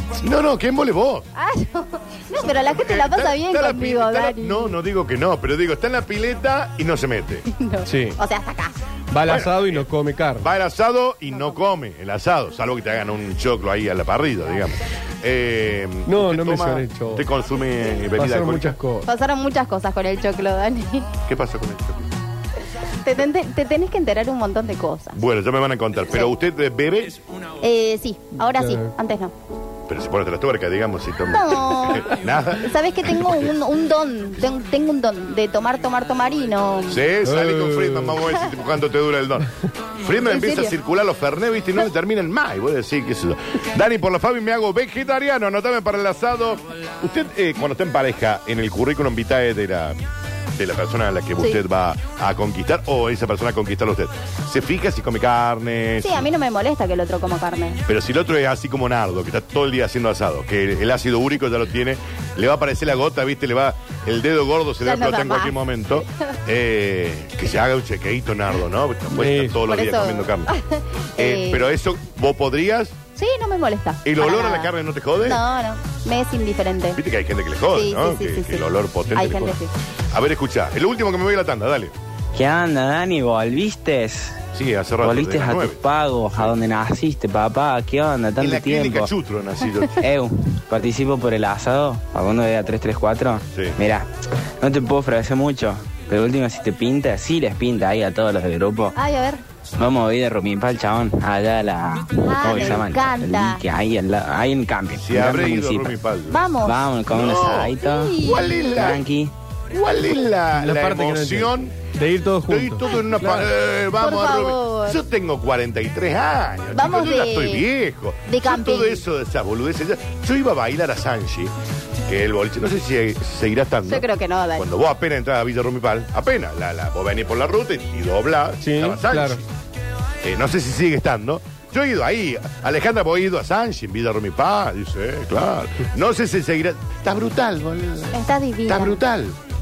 No, no, que embole vos. Eh, Ah, no. No, pero la gente la pasa bien Está la conmigo, pi- está la- Dani. No, no digo que no, pero digo, está en la pileta y no se mete. Sí. O sea, hasta acá. Va al asado eh, y no come carne. Va el asado y no come el asado, salvo que te hagan un choclo ahí a la parrilla, digamos. Eh, No, usted no me toma- suena el choclo. Usted consume bebida Pasaron alcohólica. muchas cosas. Pasaron muchas cosas con el choclo, Dani. ¿Qué pasó con el choclo? Te, ten- te tenés que enterar un montón de cosas. Bueno, ya me van a contar, pero usted eh, bebe, Eh, sí, ahora sí, Claro. antes no. pero se pone hasta la tuerca, digamos, si toma. No. Nada. Sabes que tengo un, un don, ten- tengo un don de tomar, tomar, tomar y no. Sí, salí con Friedman, vamos a ver si- cuánto te dura el don. Friedman ¿En empieza serio? a circular los Fernet, viste, y no le terminan más. Y voy a decir que eso. Dani, por la Fabi me hago vegetariano, anotame para el asado. Usted, eh, cuando está en pareja, en el currículum vitae de la, de la persona a la que usted va a conquistar, o esa persona a conquistar a usted, se fija si come carne. Sí, si- a mí no me molesta que el otro coma carne. Pero si el otro es así como Nardo, que está todo el día haciendo asado, que el, el ácido úrico ya lo tiene, le va a aparecer la gota, viste, le va, el dedo gordo se le va Ya a no explotar da en cualquier más. momento. Eh, que se haga un chequeito, Nardo, ¿no? Porque Tampoco Sí. está todos los Por días eso- comiendo carne. Eh, Eh, pero eso, vos podrías, Sí, no me molesta. el para olor a la nada. carne no te jode. No, no, me es indiferente. Viste que hay gente que le jode, Sí, ¿no? sí, sí, que sí, que sí. el olor potente. Hay le gente, jode. sí. A ver, escucha, el último que me voy a la tanda, dale. ¿Qué onda, Dani? ¿Volviste? Sí, hace rato, Volviste de las a tus nueve. pagos, a donde naciste, papá. ¿Qué onda? Tanto En la tiempo. clínica Chutro nací yo. Eu, participo por el asado. Facundo de 334. Sí. Mira, no te puedo ofrecer mucho. Pero último, si te pinta, sí les pinta ahí a todos los del grupo. Ay, a ver. Vamos a ir de Romimpal, chabón. Allá a la. ¿Cómo que Ah, me se llama? encanta. Que ahí, al lado- ahí en el camping. Si en el habré camping ido a municipal. Rumipal. Vamos. Vamos con un No. asadito. Sí. ¿Cuál es la- Tranqui. ¿Cuál es la, La Ah, la parte que no emoción? De ir todos juntos. Estoy todo en una pa- eh, Vamos Por a Rubén. favor. Yo tengo 43 años. chicos, Vamos yo ya de- estoy viejo. de Yo camping. todo eso de esas boludeces. ya- Yo iba a bailar a Sanji, que el boliche, no sé si seguirá estando. Yo creo que no, Dani. Cuando vos apenas entras a Villa Rumipal, apenas, la, la- vos venís por la ruta y, y doblás, estaba Sanchi. claro. Eh, no sé si sigue estando. Yo he ido ahí. Alejandra, vos he ido a Sanchi en Villa Rumipal. Dice, eh, claro. No sé si seguirá. Está brutal, boludo. Estás divina. Está brutal.